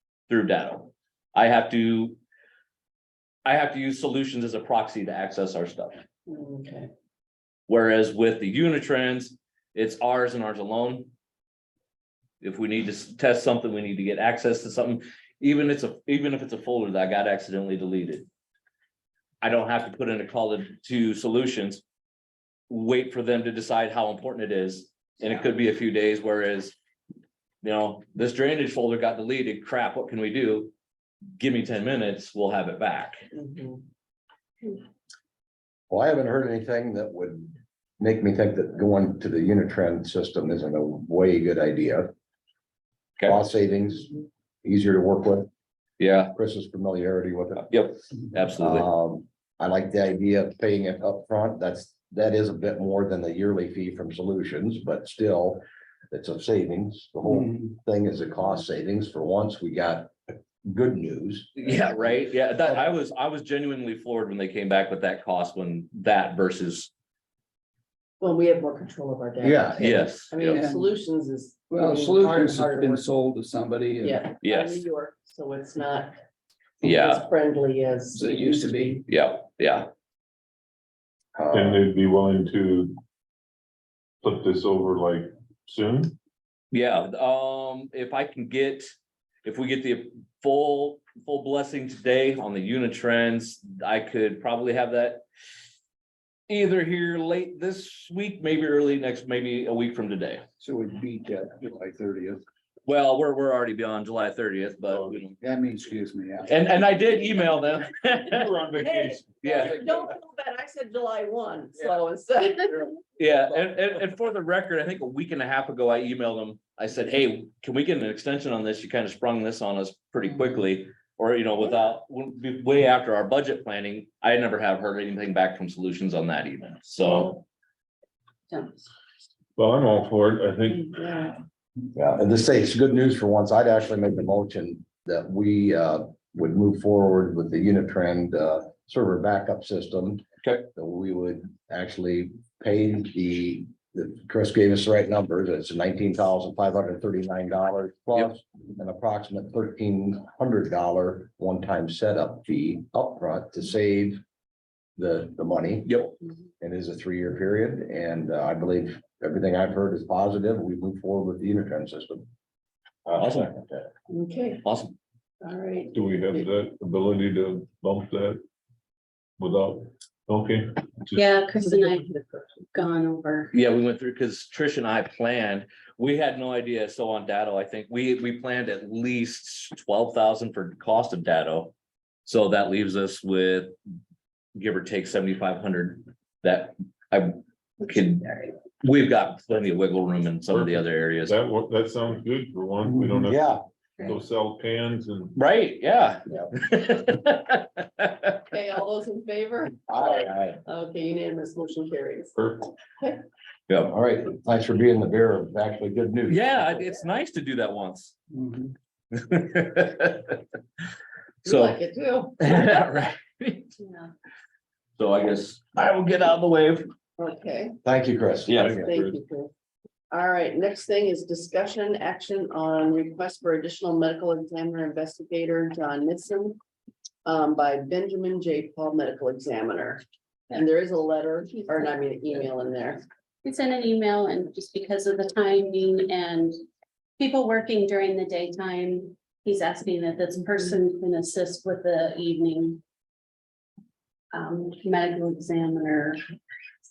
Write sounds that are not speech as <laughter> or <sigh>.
through Datto. I have to. I have to use solutions as a proxy to access our stuff. Okay, Whereas with the Unitrends, it's ours and ours alone. If we need to s- test something, we need to get access to something, even it's a, even if it's a folder that got accidentally deleted. I don't have to put in a call to- to solutions. Wait for them to decide how important it is, and it could be a few days, whereas. You know, this drainage folder got deleted, crap, what can we do? Give me ten minutes, we'll have it back. mhm. Well, I haven't heard anything that would make me think that going to the Unitrend system isn't a way good idea. Okay. Cost savings, easier to work with, Yeah, Chris's familiarity with it. yep, absolutely. Um, I like the idea of paying it upfront, that's, that is a bit more than the yearly fee from Solutions, but still. It's a savings, the whole Mm. Hmm. thing is a cost savings, for once, we got good news. Yeah, right. Yeah, that I was, I was genuinely floored when they came back with that cost when that versus, Well, we have more control of our data. Yeah. too. yes. I mean, Yeah. solutions is. Well, getting harder and solutions harder has to been work- sold to somebody. and Yeah. Yes. out of New York, so it's not. Yeah. As friendly as. As it used to be. Yeah, yeah, Uh, And they'd be willing to flip this over like soon? yeah. Um, if I can get, if we get the full, full blessing today on the unit trends, I could probably have that either here late this week, maybe early next, maybe a week from today. So we beat that July thirtieth. Well, we're, we're already beyond July thirtieth, Oh. but, you know, That means, excuse me, yeah. and, and I did email them. <laughs> on vacation. Yeah. Don't feel bad, I said July one, so uh, <laughs> instead. Yeah, and, and, and for the record, I think a week and a half ago, I emailed them. I said, hey, can we get an extension on this? You kind of sprung this on us pretty quickly. Or, you know, without, way after our budget planning, I never have heard anything back from solutions on that even, so. Well, I'm all for it. I think Yeah. Yeah, and this says good news for once. I'd actually make the motion that we uh would move forward with the Unitrend uh server backup system. Okay. That we would actually pay the, the, Chris gave us the right numbers. It's nineteen thousand five hundred thirty-nine dollars plus an approximate thirteen hundred dollar one-time setup fee upfront to save the, the money. Yep. It is a three-year period, and uh, I believe everything I've heard is positive. We move forward with the Unitrend system. Uh, Awesome. Okay, Awesome. all right. do we have that ability to bump that without, okay, Yeah, Chris and I have gone over. Yeah, we went through, because Trish and I planned, we had no idea, so on Datto, I think, we, we planned at least twelve thousand for cost of Datto. So that leaves us with, give or take seventy-five hundred, that I can, we've got plenty of wiggle room in some of the other areas. that, wo- that sounds good for one. We don't have to Yeah, Mm-hmm. go sell cans and Right, yeah. <laughs> Okay, all those in favor? I, Okay, unanimous motion carries. perfect. Yeah, all right. Thanks for being the bearer of actually good news. yeah, it's nice to do that once. <laughs> Mhm. You So. <laughs> Like it too. Right. Yeah. So I guess I will get out of the way. Okay, Thank you, Chris. Yeah. thank you. Chris. All right, next thing is discussion action on request for additional medical examiner investigator John Nixon. Um, by Benjamin J. Paul Medical Examiner. And there is a letter, or I mean, an email in there. It's in an email and just because of the timing and people working during the daytime, he's asking that this person can assist with the evening um, medical examiner.